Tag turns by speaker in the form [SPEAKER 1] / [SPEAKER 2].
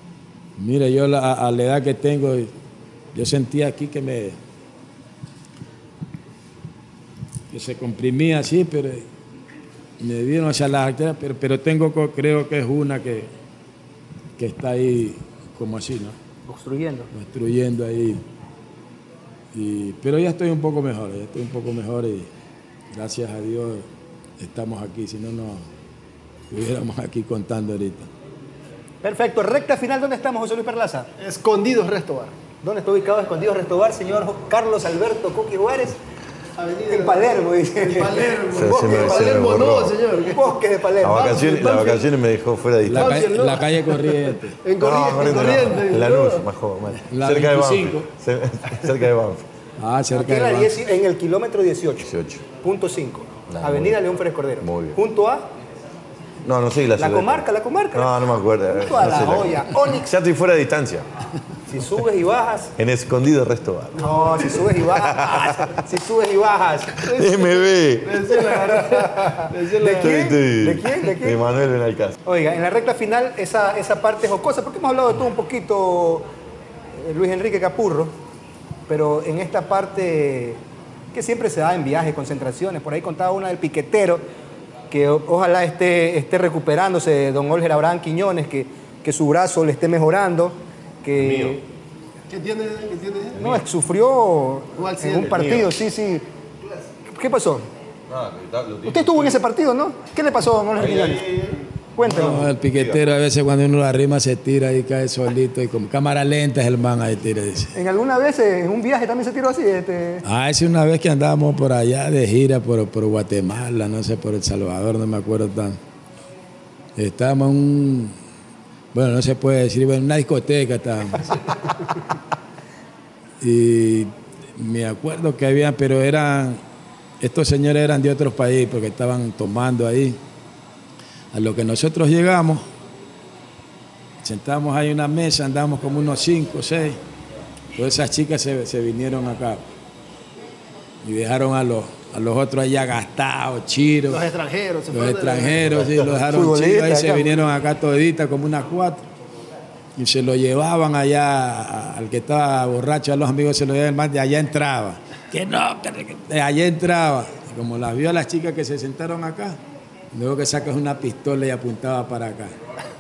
[SPEAKER 1] Mire, yo la- a la edad que tengo, yo sentía aquí que me que se comprimía así, pero me dieron hacia las arterias, pero, pero tengo, creo que es una que, que está ahí como así, ¿no?
[SPEAKER 2] Obstruyendo.
[SPEAKER 1] Construyendo ahí. Y- pero ya estoy un poco mejor, ya estoy un poco mejor y gracias a Dios estamos aquí, si no, no estuviéramos aquí contando ahorita.
[SPEAKER 2] Perfecto. Recta final, ¿dónde estamos, José Luis Perlaza?
[SPEAKER 3] Escondidos Resto Bar.
[SPEAKER 2] ¿Dónde está ubicado Escondido Restobar, señor Carlos Alberto Cookie Juárez? En Palermo, dice.
[SPEAKER 3] En Palermo.
[SPEAKER 4] Se- se
[SPEAKER 3] Bosque
[SPEAKER 4] me-
[SPEAKER 3] de
[SPEAKER 4] se me
[SPEAKER 3] Palermo no, señor.
[SPEAKER 2] Bosque de
[SPEAKER 4] Las
[SPEAKER 2] Palermo.
[SPEAKER 4] vacaciones, las vacaciones me dejó fuera de
[SPEAKER 1] La,
[SPEAKER 4] distancia.
[SPEAKER 1] la calle Corriente.
[SPEAKER 3] En
[SPEAKER 4] No,
[SPEAKER 3] corriente, en
[SPEAKER 4] Corrientes no,
[SPEAKER 3] corriente.
[SPEAKER 4] en la luz, más joven, más.
[SPEAKER 1] La
[SPEAKER 4] cerca
[SPEAKER 1] 25.
[SPEAKER 4] de. Cer- Cerca de.
[SPEAKER 1] Ah, cerca
[SPEAKER 2] en, la
[SPEAKER 1] de
[SPEAKER 2] 10 en el kilómetro 18.
[SPEAKER 4] 18.
[SPEAKER 2] Punto 5.
[SPEAKER 4] Nah,
[SPEAKER 2] Avenida León Pérez Cordero.
[SPEAKER 4] Muy bien.
[SPEAKER 2] Junto a
[SPEAKER 4] No, no sé la
[SPEAKER 2] la
[SPEAKER 4] ciudad.
[SPEAKER 2] comarca, la comarca.
[SPEAKER 4] No, no me acuerdo.
[SPEAKER 2] Junto a
[SPEAKER 4] no
[SPEAKER 2] la
[SPEAKER 4] sé
[SPEAKER 2] olla. Onix.
[SPEAKER 4] Ya estoy fuera de distancia.
[SPEAKER 2] Si subes y bajas.
[SPEAKER 4] En escondido resto bar.
[SPEAKER 2] No, si subes y bajas. si subes y bajas.
[SPEAKER 4] MB.
[SPEAKER 2] ¿De quién? ¿De quién? ¿De
[SPEAKER 4] De
[SPEAKER 2] quién?
[SPEAKER 4] Manuel Benalcázar.
[SPEAKER 2] Oiga, en la recta final esa, esa parte jocosa, porque hemos hablado de todo un poquito, eh, Luis Enrique Capurro, pero en esta parte que siempre se da en viajes, concentraciones, por ahí contaba una del piquetero, que ojalá esté, esté recuperándose, don Olger Abraham Quiñones, que, que su brazo le esté mejorando, que
[SPEAKER 3] ¿Qué tiene? ¿Qué tiene?
[SPEAKER 2] no, es que sufrió en un partido, sí, sí. ¿Qué pasó? Usted estuvo en ese partido, ¿no? ¿Qué le pasó Quiñones? Cuéntelo.
[SPEAKER 1] No, el piquetero a veces cuando uno lo arrima se tira y cae solito y como cámara lenta es el man ahí tira. Dice.
[SPEAKER 2] En alguna vez, eh, en un viaje también se tiró así. Este...
[SPEAKER 1] Ah, esa una vez que andábamos por allá de gira por, por Guatemala, no sé, por El Salvador, no me acuerdo tan. Estábamos en un. Bueno, no se puede decir, bueno, en una discoteca estábamos. y me acuerdo que había, pero eran. Estos señores eran de otros países porque estaban tomando ahí. A lo que nosotros llegamos, sentamos ahí una mesa, andamos como unos cinco, seis. Todas esas chicas se vinieron acá y dejaron a los, a los otros allá gastados, chiros.
[SPEAKER 3] Los extranjeros. se
[SPEAKER 1] Los extranjeros, sí, los dejaron chicos, ahí se vinieron acá toditas como unas cuatro. Y se lo llevaban allá, al que estaba borracho, a los amigos se lo llevaban, man de allá entraba. Que no, que- de allá entraba. Y como las vio a las chicas que se sentaron acá, luego que sacas una pistola y apuntaba para acá.